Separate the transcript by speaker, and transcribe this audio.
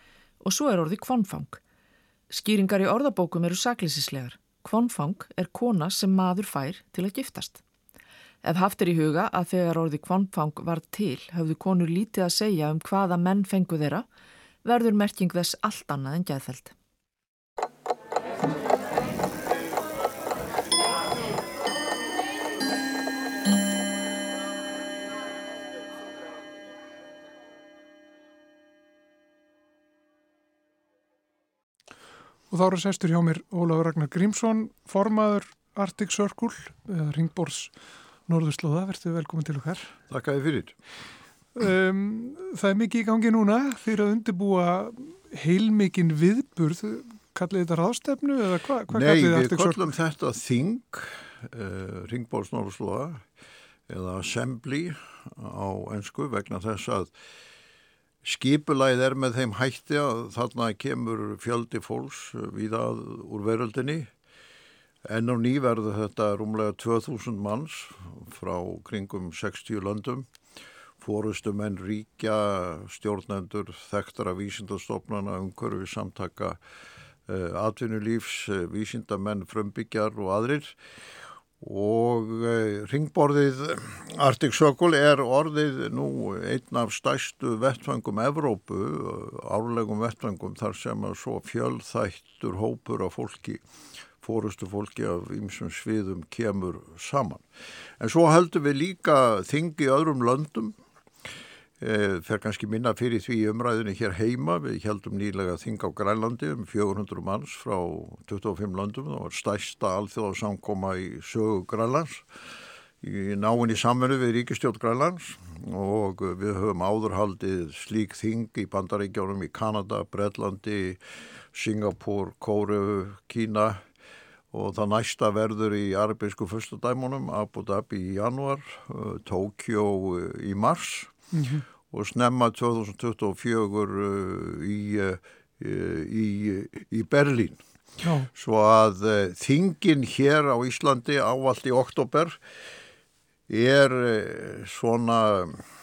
Speaker 1: Og svo er orði kvonfang. Skýringar í orðabókum eru saklýsislegar. Kvonfang er kona sem maður fær til að giftast. Ef haft er í huga að þegar orði kvonfang var til höfðu konur lítið að segja um hvaða menn fengu þeirra, verður merking þess allt annað en gæðfæld.
Speaker 2: og þá eru sestur hjá mér Ólaf Ragnar Grímsson formaður Arctic Circle eða Ringborðs Norðurslóða, verður velkomin til okkar
Speaker 3: Þakka þið fyrir.
Speaker 2: um, Það er mikið í gangi núna fyrir að undirbúa heilmikinn viðburð kallið þetta ráðstefnu eða hva, hvað
Speaker 3: Nei,
Speaker 2: kallið
Speaker 3: við
Speaker 2: Arctic Circle?
Speaker 3: kollum þetta Þing, uh, Ringbóls Norðurslóða. eða assembly á ennsku vegna þess að Skipulæð er með þeim hætti að þarna kemur fjöldi fólks viðað úr veröldinni. Enn á ný verður þetta rúmlega 2000 manns frá kringum 60 löndum. Fórustu menn ríkja, stjórnendur, þekktara vísindastofnana, umhverfi samtaka, uh, atvinnulífs, uh, vísindamenn, frumbyggjar og aðrir og eh, ringborðið Arctic Circle er orðið nú einn af stæstu vettfangum Evrópu, árlegum vettfangum þar sem að svo fjöldþættur hópur af fólki fórustu fólki af ýmsum sviðum kemur saman. En svo heldum við líka þingi öðrum löndum Eh, fer kannski minna fyrir því umræðinu hér heima. Við heldum nýlega þing á Grænlandi um 400 manns frá 25 landum. Það var stæsta alþjóð samkoma í sögu Grænlands í náinn í samverðu við Ríkistjótt Grænlands og við höfum áðurhaldið slík þing í bandaríkjónum í Kanada, Breitlandi, Singapur, Kóru, Kína og það næsta verður í arabísku fyrstadæmunum Abu Dhabi í januar, eh, Tókjó í mars mm -hmm og snemma 2024 uh, í, uh, í, í Berlín. Já. Svo að uh, þingin hér á Íslandi ávallt í oktober er svona